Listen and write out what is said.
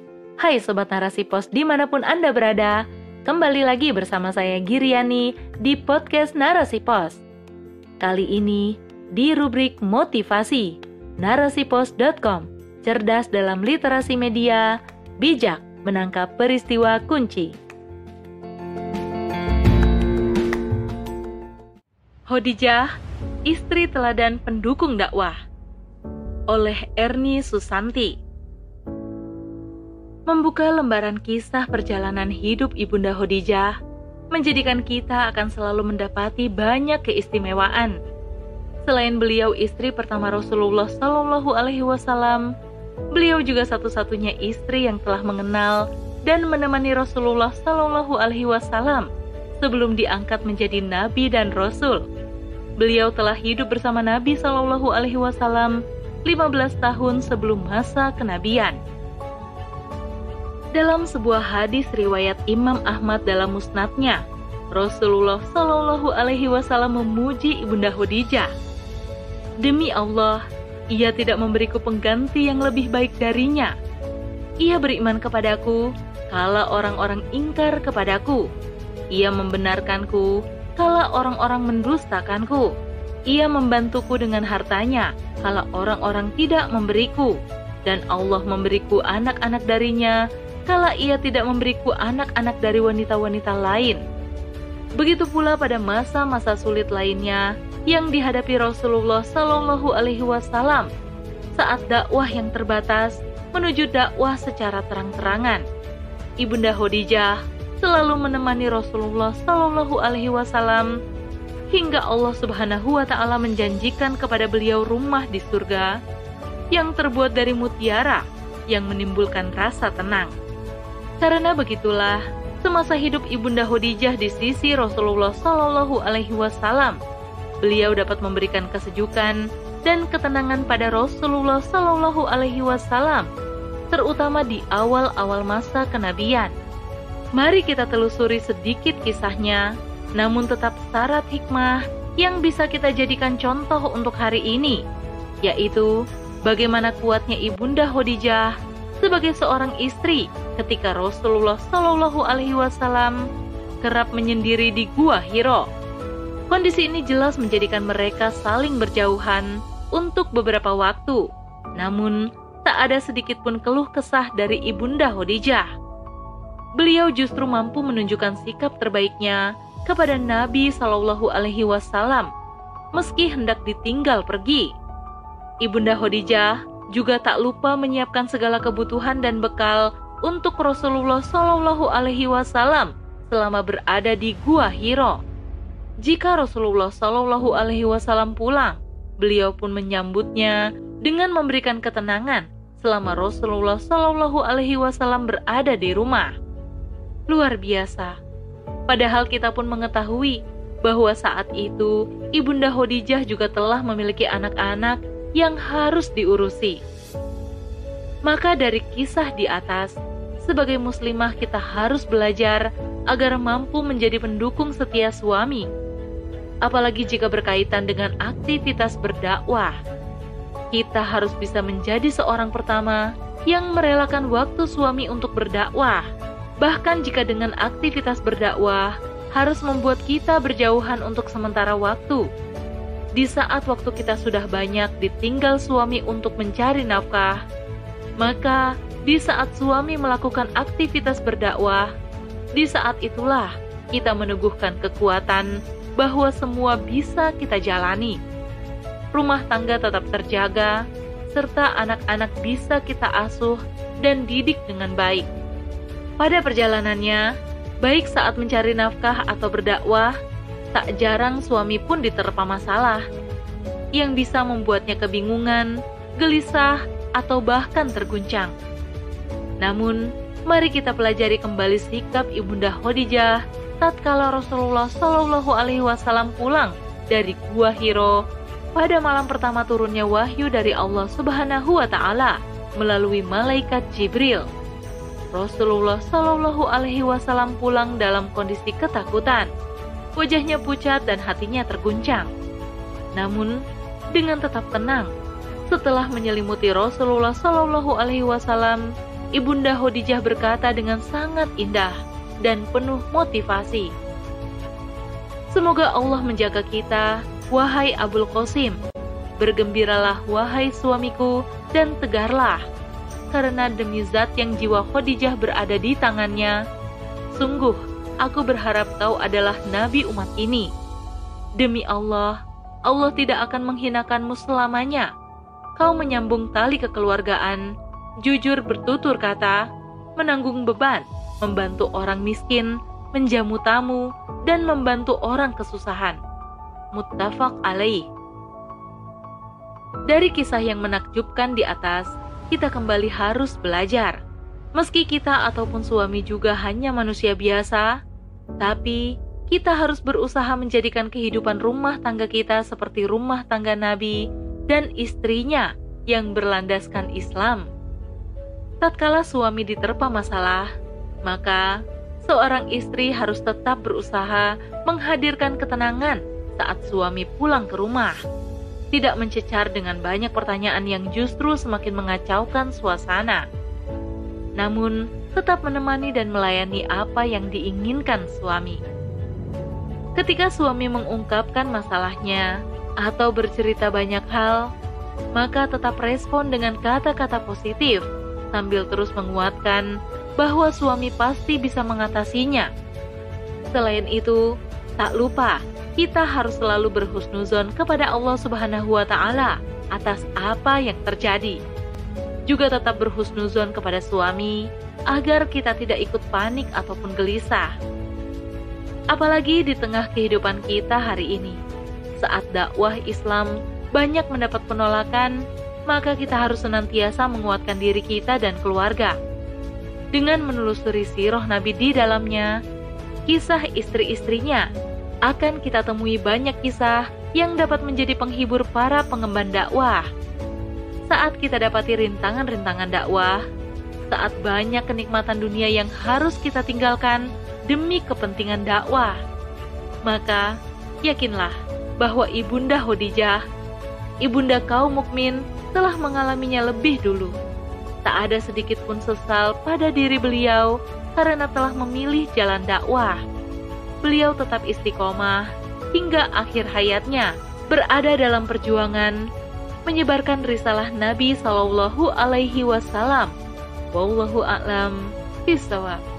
Hai Sobat Narasi Pos di mana pun Anda berada, kembali lagi bersama saya Giriani di podcast Narasi Pos. Kali ini di rubrik motivasi, narasipos.com, cerdas dalam literasi media, bijak menangkap peristiwa kunci. Hodijah, istri teladan pendukung dakwah oleh Erni Susanti. Membuka lembaran kisah perjalanan hidup Ibunda Khadijah menjadikan kita akan selalu mendapati banyak keistimewaan. Selain beliau istri pertama Rasulullah Shallallahu Alaihi Wasallam, beliau juga satu-satunya istri yang telah mengenal dan menemani Rasulullah Shallallahu Alaihi Wasallam sebelum diangkat menjadi nabi dan rasul. Beliau telah hidup bersama Nabi Shallallahu Alaihi Wasallam 15 tahun sebelum masa kenabian. Dalam sebuah hadis riwayat Imam Ahmad dalam musnadnya, Rasulullah Shallallahu Alaihi Wasallam memuji ibunda Khadijah. Demi Allah, ia tidak memberiku pengganti yang lebih baik darinya. Ia beriman kepadaku, kala orang-orang ingkar kepadaku. Ia membenarkanku, kala orang-orang mendustakanku ia membantuku dengan hartanya kalau orang-orang tidak memberiku, dan Allah memberiku anak-anak darinya kalau ia tidak memberiku anak-anak dari wanita-wanita lain. Begitu pula pada masa-masa sulit lainnya yang dihadapi Rasulullah Shallallahu Alaihi Wasallam saat dakwah yang terbatas menuju dakwah secara terang-terangan. Ibunda Khadijah selalu menemani Rasulullah Shallallahu Alaihi Wasallam hingga Allah Subhanahu wa Ta'ala menjanjikan kepada beliau rumah di surga yang terbuat dari mutiara yang menimbulkan rasa tenang. Karena begitulah, semasa hidup Ibunda Khadijah di sisi Rasulullah Shallallahu Alaihi Wasallam, beliau dapat memberikan kesejukan dan ketenangan pada Rasulullah Shallallahu Alaihi Wasallam, terutama di awal-awal masa kenabian. Mari kita telusuri sedikit kisahnya namun tetap syarat hikmah yang bisa kita jadikan contoh untuk hari ini, yaitu bagaimana kuatnya Ibunda Khadijah sebagai seorang istri ketika Rasulullah Shallallahu Alaihi Wasallam kerap menyendiri di Gua Hiro. Kondisi ini jelas menjadikan mereka saling berjauhan untuk beberapa waktu. Namun, tak ada sedikit pun keluh kesah dari Ibunda Khadijah. Beliau justru mampu menunjukkan sikap terbaiknya kepada Nabi Shallallahu Alaihi Wasallam meski hendak ditinggal pergi. Ibunda Khadijah juga tak lupa menyiapkan segala kebutuhan dan bekal untuk Rasulullah Shallallahu Alaihi Wasallam selama berada di Gua Hiro. Jika Rasulullah Shallallahu Alaihi Wasallam pulang, beliau pun menyambutnya dengan memberikan ketenangan selama Rasulullah Shallallahu Alaihi Wasallam berada di rumah. Luar biasa, Padahal kita pun mengetahui bahwa saat itu Ibunda Khadijah juga telah memiliki anak-anak yang harus diurusi. Maka dari kisah di atas, sebagai muslimah kita harus belajar agar mampu menjadi pendukung setia suami. Apalagi jika berkaitan dengan aktivitas berdakwah. Kita harus bisa menjadi seorang pertama yang merelakan waktu suami untuk berdakwah Bahkan jika dengan aktivitas berdakwah harus membuat kita berjauhan untuk sementara waktu. Di saat waktu kita sudah banyak ditinggal suami untuk mencari nafkah, maka di saat suami melakukan aktivitas berdakwah, di saat itulah kita meneguhkan kekuatan bahwa semua bisa kita jalani. Rumah tangga tetap terjaga, serta anak-anak bisa kita asuh dan didik dengan baik. Pada perjalanannya, baik saat mencari nafkah atau berdakwah, tak jarang suami pun diterpa masalah yang bisa membuatnya kebingungan, gelisah, atau bahkan terguncang. Namun, mari kita pelajari kembali sikap Ibunda Khadijah tatkala Rasulullah Shallallahu alaihi wasallam pulang dari Gua Hiro pada malam pertama turunnya wahyu dari Allah Subhanahu wa taala melalui malaikat Jibril. Rasulullah Shallallahu Alaihi Wasallam pulang dalam kondisi ketakutan. Wajahnya pucat dan hatinya terguncang. Namun, dengan tetap tenang, Setelah menyelimuti Rasulullah Shallallahu Alaihi Wasallam, Ibunda Khadijah berkata dengan sangat indah dan penuh motivasi. Semoga Allah menjaga kita, wahai Abul Qasim. Bergembiralah wahai suamiku dan tegarlah, karena demi zat yang jiwa Khadijah berada di tangannya, sungguh aku berharap kau adalah nabi umat ini. Demi Allah, Allah tidak akan menghinakanmu selamanya. Kau menyambung tali kekeluargaan, jujur bertutur kata, menanggung beban, membantu orang miskin, menjamu tamu, dan membantu orang kesusahan. Muttafaq alaih. Dari kisah yang menakjubkan di atas, kita kembali harus belajar. Meski kita ataupun suami juga hanya manusia biasa, tapi kita harus berusaha menjadikan kehidupan rumah tangga kita seperti rumah tangga Nabi dan istrinya yang berlandaskan Islam. Tatkala suami diterpa masalah, maka seorang istri harus tetap berusaha menghadirkan ketenangan saat suami pulang ke rumah. Tidak mencecar dengan banyak pertanyaan yang justru semakin mengacaukan suasana. Namun, tetap menemani dan melayani apa yang diinginkan suami. Ketika suami mengungkapkan masalahnya atau bercerita banyak hal, maka tetap respon dengan kata-kata positif sambil terus menguatkan bahwa suami pasti bisa mengatasinya. Selain itu, tak lupa kita harus selalu berhusnuzon kepada Allah Subhanahu wa taala atas apa yang terjadi. Juga tetap berhusnuzon kepada suami agar kita tidak ikut panik ataupun gelisah. Apalagi di tengah kehidupan kita hari ini, saat dakwah Islam banyak mendapat penolakan, maka kita harus senantiasa menguatkan diri kita dan keluarga dengan menelusuri sirah Nabi di dalamnya, kisah istri-istrinya, akan kita temui banyak kisah yang dapat menjadi penghibur para pengemban dakwah. Saat kita dapati rintangan-rintangan dakwah, saat banyak kenikmatan dunia yang harus kita tinggalkan demi kepentingan dakwah, maka yakinlah bahwa Ibunda Khadijah, Ibunda kaum mukmin telah mengalaminya lebih dulu tak ada sedikit pun sesal pada diri beliau karena telah memilih jalan dakwah. Beliau tetap istiqomah hingga akhir hayatnya berada dalam perjuangan menyebarkan risalah Nabi Shallallahu Alaihi Wasallam. Wallahu a'lam bishawab.